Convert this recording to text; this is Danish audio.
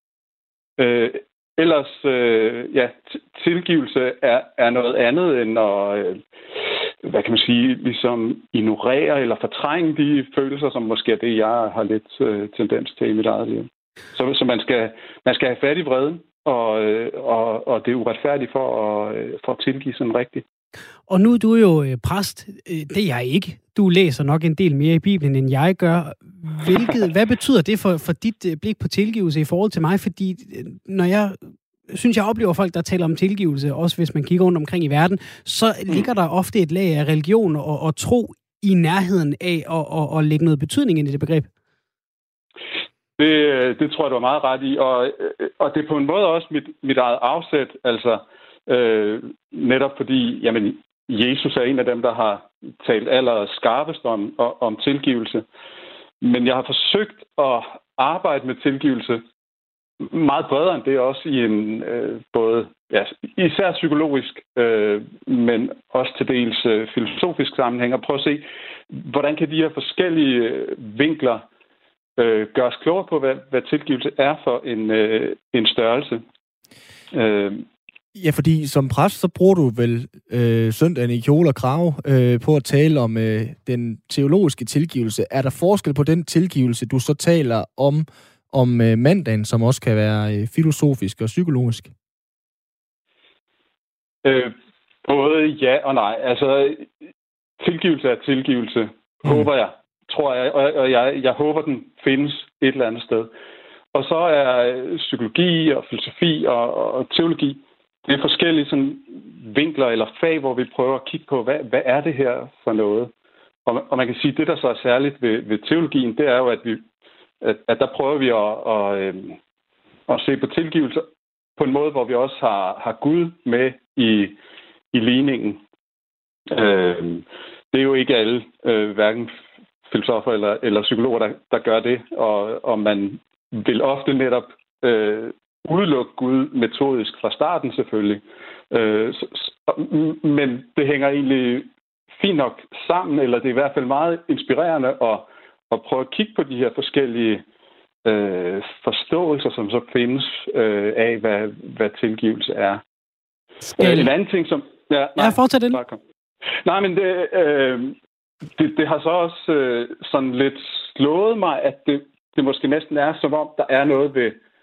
Øh, ellers, øh, ja, tilgivelse er, er noget andet end at, øh, hvad kan man sige, ligesom ignorere eller fortrænge de følelser, som måske er det, jeg har lidt øh, tendens til i mit eget liv. Så, så man, skal, man skal have fat i vreden, og, øh, og, og det er uretfærdigt for at, øh, for at tilgive sådan rigtigt. Og nu er du jo øh, præst. Det er jeg ikke. Du læser nok en del mere i Bibelen, end jeg gør. Hvilket, hvad betyder det for, for dit blik på tilgivelse i forhold til mig? Fordi når jeg synes, jeg oplever folk, der taler om tilgivelse, også hvis man kigger rundt omkring i verden, så ligger der ofte et lag af religion og, og tro i nærheden af at, at, at lægge noget betydning ind i det begreb. Det, øh, det tror jeg, du har meget ret i, og, øh, og det er på en måde også mit, mit eget afsæt, altså øh, netop fordi, jamen, Jesus er en af dem, der har talt aller skarpest om, om tilgivelse. Men jeg har forsøgt at arbejde med tilgivelse meget bredere end det også i en øh, både ja, især psykologisk, øh, men også til dels øh, filosofisk sammenhæng, og prøve at se, hvordan kan de her forskellige øh, vinkler øh, gøre os klogere på, hvad, hvad tilgivelse er for en, øh, en størrelse. Øh, Ja, fordi som præst, så bruger du vel øh, søndagen i kjole og krav øh, på at tale om øh, den teologiske tilgivelse. Er der forskel på den tilgivelse, du så taler om om øh, mandagen, som også kan være øh, filosofisk og psykologisk? Øh, både ja og nej. Altså, tilgivelse er tilgivelse, mm. håber jeg, tror jeg, og, og jeg, jeg håber, den findes et eller andet sted. Og så er øh, psykologi og filosofi og, og teologi, det er forskellige sådan, vinkler eller fag, hvor vi prøver at kigge på, hvad, hvad er det her for noget? Og, og man kan sige, at det, der så er særligt ved, ved teologien, det er jo, at vi at, at der prøver vi at, at, at, at se på tilgivelse på en måde, hvor vi også har, har Gud med i, i ligningen. Øh, det er jo ikke alle, øh, hverken filosofer eller, eller psykologer, der, der gør det, og, og man vil ofte netop øh, udelukke Gud metodisk fra starten selvfølgelig. Øh, så, men det hænger egentlig fint nok sammen, eller det er i hvert fald meget inspirerende at, at prøve at kigge på de her forskellige øh, forståelser, som så findes øh, af, hvad, hvad tilgivelse er. Skal... Øh, en anden ting, som... Ja, nej, ja fortsæt den. Nej, men det, øh, det, det har så også øh, sådan lidt slået mig, at det, det måske næsten er, som om der er noget ved,